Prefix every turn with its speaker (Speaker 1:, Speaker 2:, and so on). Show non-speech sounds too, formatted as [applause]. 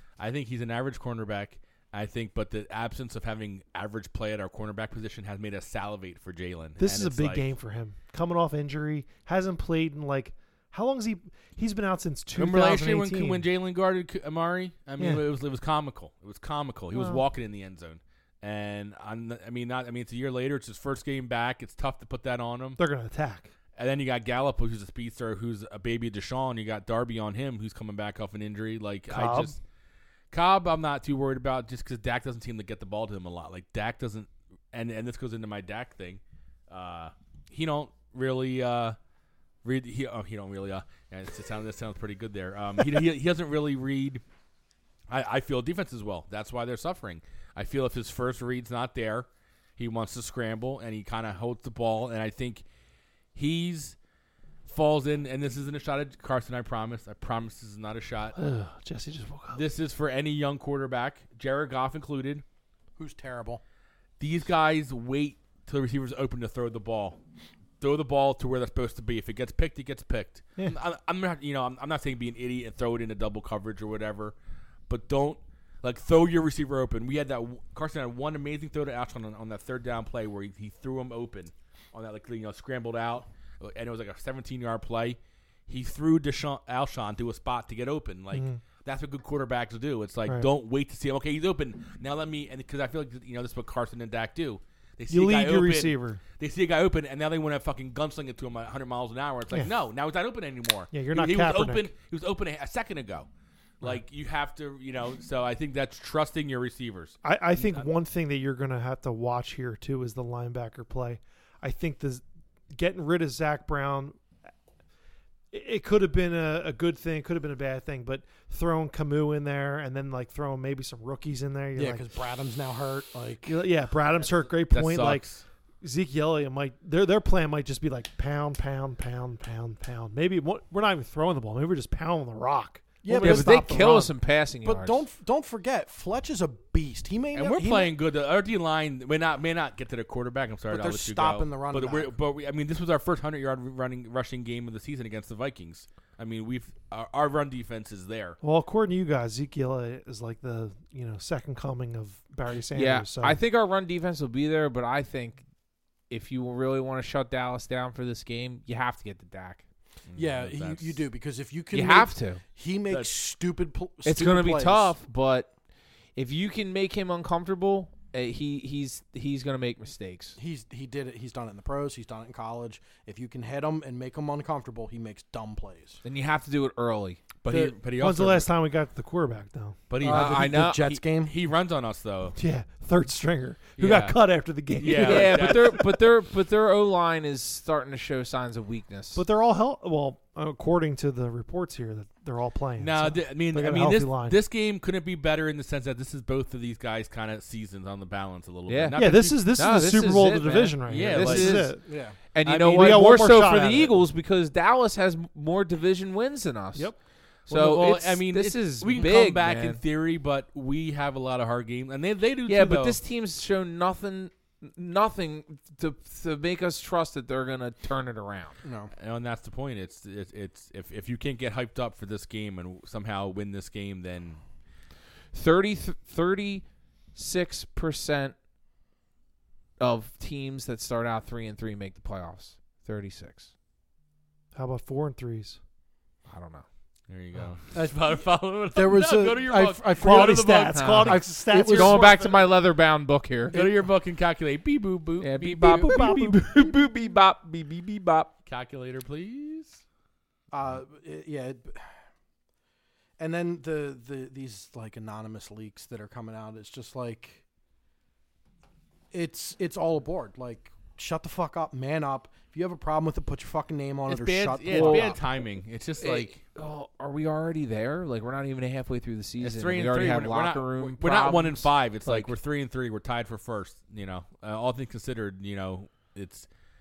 Speaker 1: I think he's an average cornerback. I think, but the absence of having average play at our cornerback position has made us salivate for Jalen.
Speaker 2: This
Speaker 1: And
Speaker 2: is a
Speaker 1: it's
Speaker 2: big
Speaker 1: like-
Speaker 2: game for him. Coming off injury, hasn't played in like how long has he? He's been out since
Speaker 1: Remember last year when
Speaker 2: 2018.
Speaker 1: when Jalen guarded K- Amari? I mean,
Speaker 2: Yeah.
Speaker 1: it was it was comical. It was comical. He was
Speaker 2: Well-
Speaker 1: walking in the end zone, and I'm, n- I mean, not I mean, it's a year later. It's his first game back. It's tough to put that on him.
Speaker 2: They're going to attack.
Speaker 1: And then you got Gallup, who's a speedster, who's a baby Deshaun. You got Darby on him, who's coming back off an injury. Like I
Speaker 2: Cobb.
Speaker 1: just Cobb, I'm not too worried about just because Dak doesn't seem to get the ball to him a lot. Like Dak doesn't, and and this goes into my Dak thing. Uh, he don't really uh, read. He oh, he don't really. Uh, yeah, it's- it sounds that sounds pretty good there. Um, he he, he doesn't really read. I, I feel defense as well. That's why they're suffering. I feel if his first read's not there, he wants to scramble and he kind of holds the ball. And I think he's falls in. And this isn't a shot at Carson. I promise. I promise this is not a shot.
Speaker 2: Ugh, Jesse just woke up.
Speaker 1: This is for any young quarterback, Jared Goff included.
Speaker 3: Who's terrible?
Speaker 1: These guys wait till the receiver's open to throw the ball. Throw the ball to where they're supposed to be. If it gets picked, it gets picked.
Speaker 2: Yeah.
Speaker 1: I'm, I'm not, you know, I'm, I'm not saying be an idiot and throw it into double coverage or whatever, but don't like throw your receiver open. We had that Carson had one amazing throw to Alshon on, on that third down play where he, he threw him open on that like you know scrambled out, and it was like a 17 yard play. He threw Deshaun Alshon to a spot to get open. Like that's what good quarterbacks do. It's like
Speaker 2: Mm-hmm. Right.
Speaker 1: don't wait to see him. Okay, he's open now. Let me and because I feel like you know this is what Carson and Dak do. They see
Speaker 2: You
Speaker 1: a guy
Speaker 2: lead your
Speaker 1: open,
Speaker 2: receiver.
Speaker 1: They see a guy open, and now they want to fucking gunsling it to him at 100 miles an hour. It's like,
Speaker 2: Yeah.
Speaker 1: no, now he's not open anymore.
Speaker 2: Yeah, you're
Speaker 1: He-
Speaker 2: not
Speaker 1: He, was
Speaker 2: Kaepernick.
Speaker 1: open. He was open a, a second ago. Like you have to, you know. So I think that's trusting your receivers.
Speaker 2: I, I think one thing that you're going to have to watch here too is the linebacker play. I think the getting rid of Zach Brown, it, it could have been a, a good thing, could have been a bad thing, but throwing Camus in there and then like throwing maybe some rookies in there, you're
Speaker 3: Yeah,
Speaker 2: like,
Speaker 3: because Bradham's now hurt. Like,
Speaker 2: you're like, yeah, Bradham's hurt. Great
Speaker 1: That
Speaker 2: point. Like
Speaker 1: sucks.
Speaker 2: Zeke Elliott might their their plan might just be like pound, pound, pound, pound, pound. Maybe it won't- we're not even throwing the ball. Maybe we're just pounding the rock.
Speaker 4: Yeah,
Speaker 2: We're
Speaker 3: Yeah,
Speaker 2: gonna
Speaker 4: but they
Speaker 2: stop the
Speaker 4: kill
Speaker 2: run.
Speaker 4: us in passing
Speaker 3: but
Speaker 4: yards.
Speaker 3: don't don't forget, Fletch is a beast. He may
Speaker 1: and
Speaker 3: not-
Speaker 1: we're
Speaker 3: he may-
Speaker 1: playing good. The our D line may not may not get to the quarterback. I'm sorry,
Speaker 3: But
Speaker 1: I'll
Speaker 3: they're
Speaker 1: let you go.
Speaker 3: stopping the run
Speaker 1: But we're,
Speaker 3: back.
Speaker 1: but we, I mean, this was our first hundred yard running rushing game of the season against the Vikings. I mean, we've our, our run defense is there.
Speaker 2: Well, according to you guys, Zeke Elliott is like the you know second coming of Barry Sanders.
Speaker 4: yeah,
Speaker 2: so
Speaker 4: I think our run defense will be there, but I think if you really want to shut Dallas down for this game, you have to get the Dak.
Speaker 3: yeah,
Speaker 1: Mm,
Speaker 3: you,
Speaker 1: that's-
Speaker 3: you do because if you can,
Speaker 4: You
Speaker 3: make-
Speaker 4: have to.
Speaker 3: He makes
Speaker 1: That's-
Speaker 3: stupid. Pl-
Speaker 4: It's
Speaker 3: going to
Speaker 4: be tough, but if you can make him uncomfortable, uh, he he's he's going to make mistakes.
Speaker 3: He's he did it. He's done it in the pros. He's done it in college. If you can hit him and make him uncomfortable, he makes dumb plays.
Speaker 4: And you have to do it early.
Speaker 1: But
Speaker 3: The-
Speaker 1: he, but he
Speaker 2: when's
Speaker 1: also
Speaker 2: the last time we got the quarterback though? [laughs]
Speaker 1: but he,
Speaker 4: Uh,
Speaker 3: the-
Speaker 4: I
Speaker 3: the
Speaker 4: know-
Speaker 3: Jets
Speaker 1: he-
Speaker 3: game.
Speaker 1: he runs on us though.
Speaker 2: Yeah, third stringer who
Speaker 1: Yeah.
Speaker 2: got cut after the game. [laughs]
Speaker 1: Yeah,
Speaker 4: Yeah,
Speaker 1: like
Speaker 4: but
Speaker 1: that-
Speaker 4: their but their but their O line is starting to show signs of weakness.
Speaker 2: but they're all hel- well according to the reports here that they're all playing.
Speaker 1: No,
Speaker 2: so.
Speaker 1: th- I mean,
Speaker 2: they got
Speaker 1: I
Speaker 2: a
Speaker 1: mean,
Speaker 2: healthy
Speaker 1: this
Speaker 2: line.
Speaker 1: this game couldn't be better in the sense that this is both of these guys kind of seasons on the balance a little
Speaker 4: Yeah.
Speaker 1: bit. Not
Speaker 2: yeah,
Speaker 1: that
Speaker 2: this
Speaker 1: you-
Speaker 2: is this
Speaker 4: No,
Speaker 2: is the
Speaker 4: this
Speaker 2: Super
Speaker 4: is
Speaker 2: Bowl
Speaker 4: it,
Speaker 2: of the
Speaker 4: man.
Speaker 2: division right
Speaker 1: Yeah,
Speaker 2: here.
Speaker 4: this
Speaker 1: like-
Speaker 2: is,
Speaker 4: is-
Speaker 2: it.
Speaker 3: Yeah,
Speaker 4: and you
Speaker 1: I
Speaker 4: know
Speaker 1: mean,
Speaker 2: we
Speaker 4: what?
Speaker 2: got
Speaker 4: More
Speaker 2: one more
Speaker 4: so
Speaker 2: shot
Speaker 4: for
Speaker 2: at
Speaker 4: the
Speaker 2: it.
Speaker 4: Eagles because Dallas has m- more division wins than us.
Speaker 2: Yep.
Speaker 4: So
Speaker 1: well,
Speaker 4: it's-
Speaker 1: I mean,
Speaker 4: this
Speaker 1: it's-
Speaker 4: is
Speaker 1: we can
Speaker 4: big,
Speaker 1: come back
Speaker 4: man.
Speaker 1: in theory, but we have a lot of hard games, and they they do.
Speaker 4: Yeah,
Speaker 1: too,
Speaker 4: but
Speaker 1: though.
Speaker 4: this team's shown nothing, nothing to to make us trust that they're gonna turn it around.
Speaker 3: no.
Speaker 1: and that's the point. It's it's, it's if if you can't get hyped up for this game and somehow win this game, then
Speaker 4: 36 percent of teams that start out three and three make the playoffs. Thirty six.
Speaker 2: How about four and threes?
Speaker 4: I don't know.
Speaker 1: there you go.
Speaker 2: Oh.
Speaker 3: That's-
Speaker 1: follow, follow it up.
Speaker 3: There was
Speaker 1: No,
Speaker 3: a-
Speaker 1: go to your
Speaker 3: I-
Speaker 1: book.
Speaker 3: I
Speaker 1: go to
Speaker 2: Quality
Speaker 1: the
Speaker 2: stats.
Speaker 1: book.
Speaker 4: Huh.
Speaker 2: Quality
Speaker 4: I've-
Speaker 2: stats.
Speaker 3: it was
Speaker 2: here.
Speaker 4: Going back to my leather bound book here.
Speaker 1: Go to your book and calculate. Beep boop boop.
Speaker 4: Yeah, beep bop,
Speaker 1: boop,
Speaker 4: boop, bop, boop, boop, boop, beep bop, beep beep beep bop.
Speaker 1: Calculator, please.
Speaker 3: Uh, it- yeah. it- and then the the these like anonymous leaks that are coming out. It's just like, it's it's all aboard. Like, shut the fuck up, man up. If you have a problem with it, put your fucking name on
Speaker 1: It's
Speaker 3: it or
Speaker 1: bad.
Speaker 3: shut
Speaker 1: Yeah,
Speaker 3: the
Speaker 1: it's
Speaker 3: fuck
Speaker 1: bad
Speaker 3: up.
Speaker 1: timing. It's just like.
Speaker 4: Like, oh, are we already there? Like, we're not even halfway through the season.
Speaker 1: It's three
Speaker 4: we
Speaker 1: and
Speaker 4: already
Speaker 1: 3
Speaker 4: have
Speaker 1: we're,
Speaker 4: locker
Speaker 1: we're not,
Speaker 4: room.
Speaker 1: We're not one and
Speaker 4: problems.
Speaker 1: five. It's like,
Speaker 4: Like-
Speaker 1: we're three and three. We're tied for first. You know, uh, all things considered, you know, it's